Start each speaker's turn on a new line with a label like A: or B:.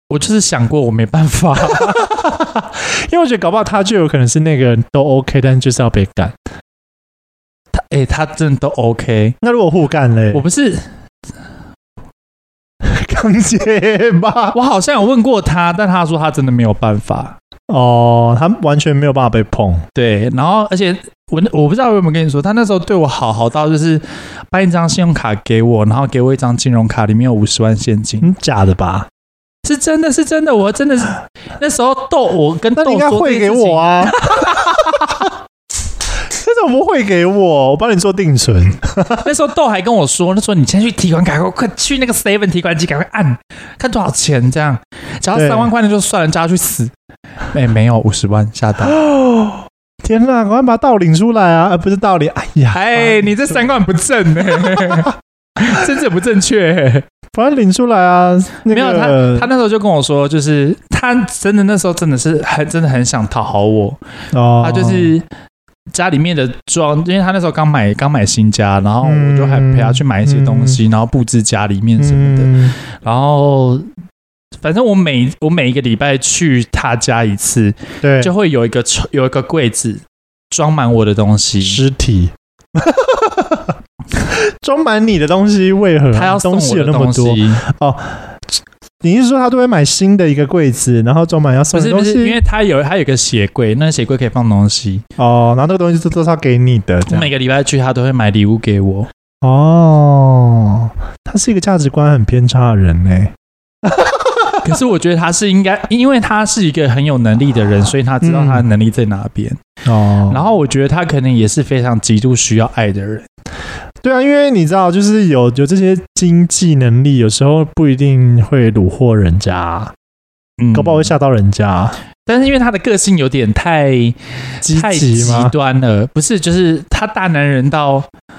A: 我就是想过我没办法，
B: 因为我觉得搞不好他就有可能是那个都 OK，但就是要被干。
A: 哎、他真的都 OK，
B: 那如果互干嘞
A: 我？不是
B: 刚结吧？
A: 我好像有问过他，但他说他真的没有办法。
B: 哦，他完全没有办法被碰。
A: 对，然后而且我那我不知道我有没有跟你说，他那时候对我好好到就是办一张信用卡给我，然后给我一张金融卡，里面有五十万现金，
B: 嗯，假的吧？
A: 是真的是真的，我 真的是那时候豆我跟
B: 那
A: 豆
B: 你应该
A: 说这
B: 汇
A: 件
B: 给
A: 事情
B: 我， 啊！这种不汇给我，我帮你做定存。
A: 那时候豆还跟我说，那时候你先去提款卡，快去那个 seven 提款机赶快按，看多少钱这样，只要
B: 对
A: 三万块那就算了，叫他去死。哎、没有五十万，吓到！
B: 天哪，赶快把道领出来啊！而不是道理，哎呀，
A: 哎，你这三观不正呢、 政治不正确、
B: 把它领出来啊！那个、
A: 没有他，他那时候就跟我说，就是他真的那时候真的是很真的很想讨好我，
B: 哦，
A: 他就是家里面的装，因为他那时候刚买刚买新家，然后我就还陪他去买一些东西，然后布置家里面什么的，
B: 嗯
A: 然后。反正我每我每一个礼拜去他家一次，
B: 对，
A: 就会有一个有一个柜子装满我的东西。
B: 尸体， 装满你的东西为何啊？
A: 他要送
B: 东西
A: 我
B: 有
A: 的
B: 那么
A: 东
B: 多，
A: 西，
B: 你是说他都会买新的一个柜子，然后装满要
A: 不
B: 送的
A: 是
B: 东
A: 不
B: 西？
A: 是，因为他有他有一个鞋柜，那鞋柜可以放东西。
B: 哦，然后那个东西都都是要给你的，这
A: 我
B: 样
A: 每个礼拜去，他都会买礼物给我。
B: 哦，他是一个价值观很偏差的人呢、
A: 可是我觉得他是应该，因为他是一个很有能力的人，所以他知道他的能力在哪边。
B: 哦，
A: 然后我觉得他可能也是非常极度需要爱的人。
B: 对啊，因为你知道，就是有有这些经济能力，有时候不一定会虏获人家，
A: 嗯
B: 搞不好会吓到人家，
A: 但是因为他的个性有点太
B: 积
A: 嗯太极
B: 极吗？
A: 端了，不是，就是他大男人到